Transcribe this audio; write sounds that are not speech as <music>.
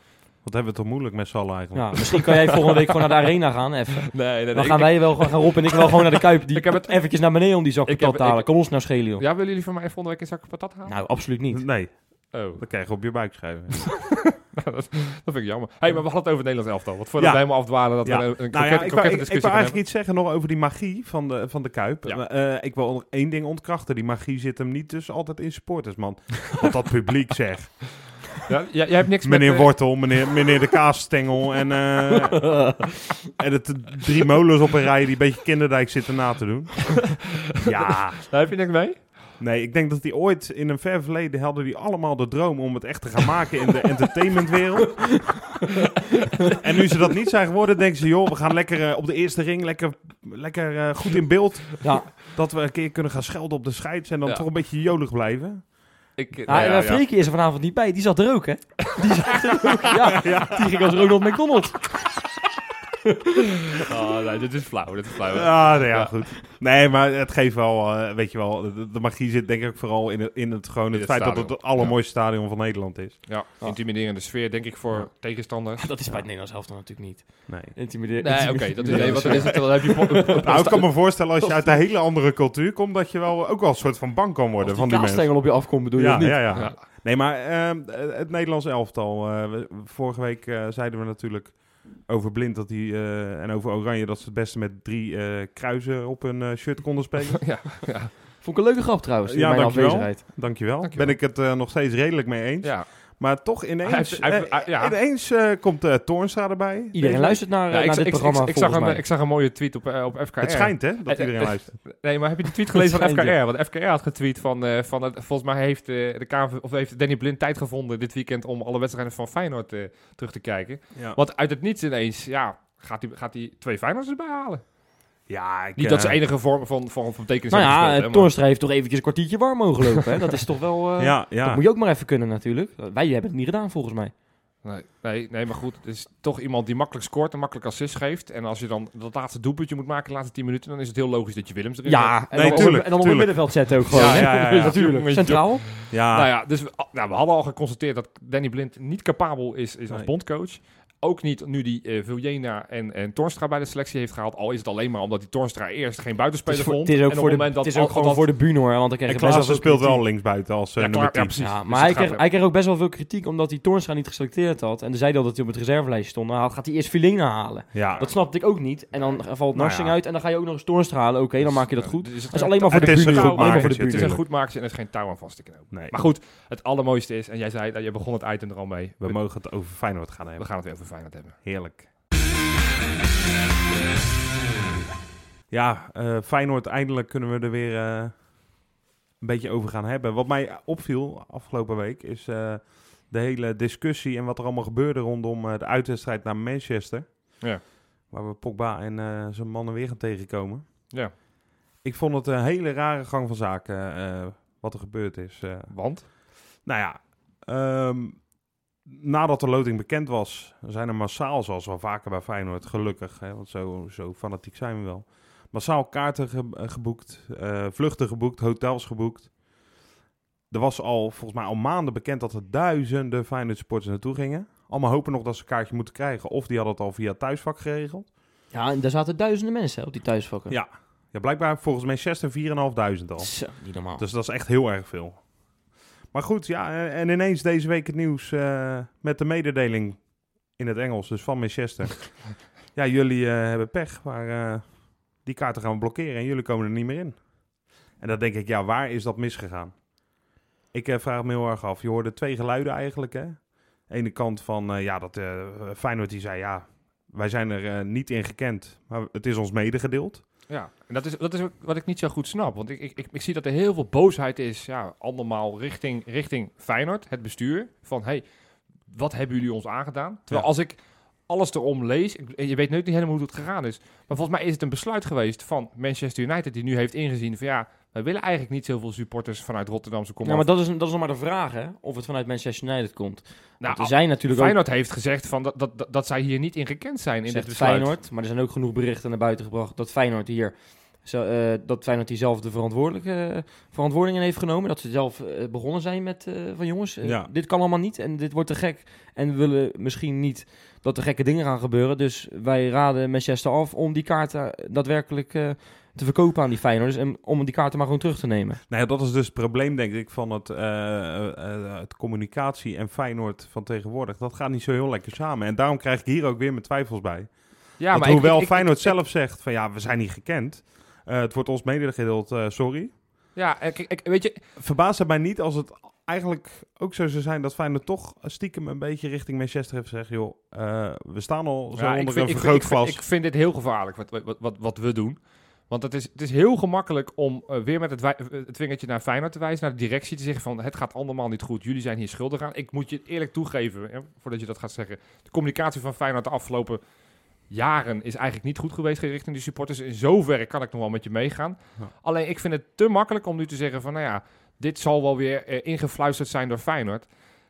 Wat hebben we toch moeilijk met z'n allen eigenlijk. Ja, misschien kan jij volgende week gewoon naar de arena gaan. Even. Nee, nee, Dan gaan wij wel gewoon gaan Rob en ik wel gewoon naar de Kuip. Die <laughs> Ik heb het- eventjes naar beneden om die zak Ik patat heb- te halen. ik- Kom ons nou schelen, joh. Ja, willen jullie van mij volgende week een zakje patat halen? Nou, absoluut <laughs> niet. Nee, Oh, <laughs> dat krijg je op je buik Nou schrijven. dat, dat vind ik jammer. hey, maar we hadden het over het Nederlands elftal. Wat voor dat Ja. we helemaal afdwalen dat Ja. we een, Nou een kroket- ja, ik wou, kroketten ik, ik discussie wou gaan eigenlijk iets zeggen nog over die magie van de, van de Kuip. Ja. Eh, ik wil nog één ding ontkrachten. Die magie zit hem niet dus altijd in supporters, man. Want dat publiek zegt. hebben. Ja, jij, jij hebt niks met... Meneer eh, Wortel, meneer, meneer de Kaasstengel en, eh, en het drie molens op een rij die een beetje kinderdijk zitten na te doen. ja, daar heb je niks mee? nee, ik denk dat die ooit in een ver verleden hadden die allemaal de droom om het echt te gaan maken <laughs> in de entertainmentwereld. en nu ze dat niet zijn geworden, denken ze, joh, we gaan lekker eh, op de eerste ring, lekker, lekker eh, goed in beeld. Ja, Dat we een keer kunnen gaan schelden op de scheids en dan Ja. toch een beetje jolig blijven. Ik, Ah, eh, Ja, nou en ja, ja. Freekje is er vanavond niet bij. Die zat er <laughs> ook, hè? Die zat er ook, ja. Die ging als Ronald McDonald. Oh, nee, dit is flauw, dit is flauw. Ja, nou ja, Ja. goed. Nee, maar het geeft wel, eh, weet je wel, de, de magie zit denk ik vooral in het, in het, gewoon het, In het feit dat stadion. het het allermooiste stadion van Nederland is. Ja, intimiderende sfeer, denk ik, voor tegenstanders. Dat is bij het Nederlands elftal natuurlijk niet. Nee. Intimiderend. Nee, oké, <laughs> dat is nee, wat er is. Het, dan heb je po- po- Nou, ik kan me voorstellen als je uit een hele andere cultuur komt, dat je wel ook wel een soort van bang kan worden van die mensen. op je afkomt, bedoel je Ja, of niet? ja, ja, Ja. Nee, maar ehm, het Nederlands elftal. eh, we- vorige week eh, zeiden we natuurlijk over Blind dat hij, eh, en over Oranje dat ze het beste met drie eh, kruisen op hun eh, shirt konden spelen. ja, ja, Vond ik een leuke grap trouwens, in Ja, mijn dankjewel. afwezigheid. Dankjewel. Dankjewel. Ben ik het eh, nog steeds redelijk mee eens. ja. Maar toch Hij ineens, heeft- hij heeft- eh, hij- ja. ineens eh, komt eh Toornstra erbij. Iedereen Deze- luistert naar, Ja, eh, ik, naar dit ik- ik- programma, ik, zag volgens een, mij. ik zag een mooie tweet op, eh, op FKR. Het schijnt hè, dat Eh, iedereen eh, luistert. Nee, maar heb je die tweet gelezen van <laughs> Het schijnt, FKR? Want FKR had getweet van, eh, van het- volgens mij heeft, eh, de KNV of heeft Danny Blind tijd gevonden dit weekend om alle wedstrijden van Feyenoord eh, terug te kijken. Ja, Want uit het niets ineens, ja, gaat hij gaat hij twee Feyenoords erbij halen. ja ik, Niet eh, dat ze enige vorm van, van, van betekenis Nou hebben ja, gespeeld, eh, hè, maar- Toornstra heeft toch eventjes een kwartiertje warm mogen lopen, hè? Dat is toch wel... eh, Ja, Dat ja. moet je ook maar even kunnen natuurlijk. Wij hebben het niet gedaan, volgens mij. Nee, nee, nee, maar goed, het is toch iemand die makkelijk scoort en makkelijk assist geeft. En als je dan dat laatste doelpuntje moet maken, de laatste 10 minuten, dan is het heel logisch dat je Willems erin zet. Ja, en Nee, dan, tuurlijk, op, en dan op tuurlijk. het middenveld zetten ook gewoon. Ja, hè? ja, ja, ja. Natuurlijk. Jongens, Centraal. ja. Nou ja, dus we, ah, nou, we hadden al geconstateerd dat Danny Blind niet capabel is, is als Nee. bondcoach. Ook niet nu die eh Viljena en, en Tornstra bij de selectie heeft gehaald. Al is het alleen maar omdat die Tornstra eerst geen Het is, buitenspeler voor, vond. het is ook, en voor de, moment dat het is ook al- gewoon dat- voor de bühne hoor. Want dan kreeg En je best Klaassen wel veel speelt wel kritiek. links buiten als eh, Ja, nummer klaar, ja, 10. precies. Ja, maar Dus hij, het kreeg, gaat- hij kreeg ook best wel veel kritiek omdat hij Toornstra niet geselecteerd had. En zeiden al dat hij op het reservelijstje stond. Nou, gaat hij eerst Filena halen. Ja. Dat snapte ik ook niet. En dan valt Narsing ja. uit en dan ga je ook nog eens Toornstra halen. Oké, dan Dus, maak je dat eh, goed. dus Dat is alleen maar voor Het de is bühne. een Rob. goed Alleen maar voor de makertje, Het is bühne. een Tuurlijk. goed maakje en het is geen touw aan vast te knopen. Nee. Maar goed, het allermooiste is, en jij zei, je begon het item er al mee. We We, mogen het over Feyenoord gaan we hebben. gaan het weer over Feyenoord hebben. Heerlijk. Ja, eh, Feyenoord, eindelijk kunnen we er weer eh, een beetje over gaan hebben. Wat mij opviel afgelopen week is eh, de hele discussie en wat er allemaal gebeurde rondom eh, de uitwedstrijd naar Manchester. Ja. Waar we Pogba en eh, zijn mannen weer gaan tegenkomen. Ja. Ik vond het een hele rare gang van zaken eh, wat er gebeurd is. eh, Want? nou ja, ehm, nadat de loting bekend was, zijn er massaal, zoals wel vaker bij Feyenoord, gelukkig, hè, want zo, zo fanatiek zijn we wel, massaal kaarten ge- eh, geboekt, eh, vluchten geboekt, hotels geboekt. Er was al volgens mij al maanden bekend dat er duizenden Feyenoord supporters naartoe gingen. Allemaal hopen nog dat ze een kaartje moeten krijgen. Of die hadden het al via het thuisvak geregeld. Ja, en daar zaten duizenden mensen hè, op die thuisvakken. Ja. Ja, blijkbaar volgens Manchester 4.500 al. Zo, Nou, niet normaal. Dus dat is echt heel erg veel. Maar goed, ja, eh, en ineens deze week het nieuws eh, met de mededeling in het Engels, dus van Manchester. ja, jullie eh, hebben pech, maar eh, die kaarten gaan we blokkeren en jullie komen er niet meer in. En dan denk ik, ja, waar is dat misgegaan? Ik eh, vraag me heel erg af. Je hoorde twee geluiden eigenlijk, hè? Aan de ene kant van, eh, ja, dat eh Feyenoord die zei, ja, wij zijn er eh, niet in gekend, maar het is ons medegedeeld. Ja, en dat is, dat is ook wat ik niet zo goed snap. Want ik, ik, ik, ik zie dat er heel veel boosheid is. Ja, andermaal richting, richting Feyenoord, het bestuur. Van, hé, hey, wat hebben jullie ons aangedaan? Terwijl Ja. als ik alles erom lees, ik- je weet nooit niet helemaal hoe het gegaan is. Maar volgens mij is het een besluit geweest van Manchester United... die nu heeft ingezien van, ja, wij willen eigenlijk niet zoveel supporters vanuit Rotterdamse Kom Ja, maar dat is, dat is nog maar de vraag, hè? Of het vanuit Manchester United komt. nou, Want er zijn natuurlijk ook Feyenoord heeft gezegd van dat, dat, dat, dat zij hier niet in gekend zijn in dit zegt besluit. Feyenoord, maar er zijn ook genoeg berichten naar buiten gebracht dat Feyenoord hier zo, eh, dat Feyenoord hier zelf de verantwoordelijke eh, verantwoording in heeft genomen, dat ze zelf eh, begonnen zijn met eh, van jongens, eh, Ja. dit kan allemaal niet en dit wordt te gek en we willen misschien niet dat er gekke dingen gaan gebeuren, dus wij raden Manchester af om die kaarten daadwerkelijk eh, te verkopen aan die Feyenoorders en om die kaarten maar gewoon terug te nemen. Nou ja, dat is dus het probleem, denk ik, van het, eh, eh, het communicatie en Feyenoord van tegenwoordig. Dat gaat niet zo heel lekker samen. En daarom krijg ik hier ook weer mijn twijfels bij. Ja, Want maar ik- hoewel ik- ik- Feyenoord ik- zelf zegt van ja, we zijn niet gekend. eh, het wordt ons medegedeeld, eh, sorry. Ja, ik, ik, weet je, Verbaast het mij niet als het eigenlijk ook zo zou zijn dat Feyenoord toch stiekem een beetje richting Manchester heeft gezegd... joh, eh, we staan al zo Ja, onder vind- een vind- vergrootglas. Ik, vind- ik vind dit heel gevaarlijk, wat, wat, wat, wat we doen. Want het is, het is heel gemakkelijk om eh, weer met het, wij- eh, het vingertje naar Feyenoord te wijzen, naar de directie te zeggen van het gaat allemaal niet goed, jullie zijn hier schuldig aan. Ik moet je eerlijk toegeven, hè, voordat je dat gaat zeggen, de communicatie van Feyenoord de afgelopen jaren is eigenlijk niet goed geweest richting de supporters. In zoverre kan ik nog wel met je meegaan. Ja. Alleen ik vind het te makkelijk om nu te zeggen van nou ja, dit zal wel weer eh, ingefluisterd zijn door Feyenoord.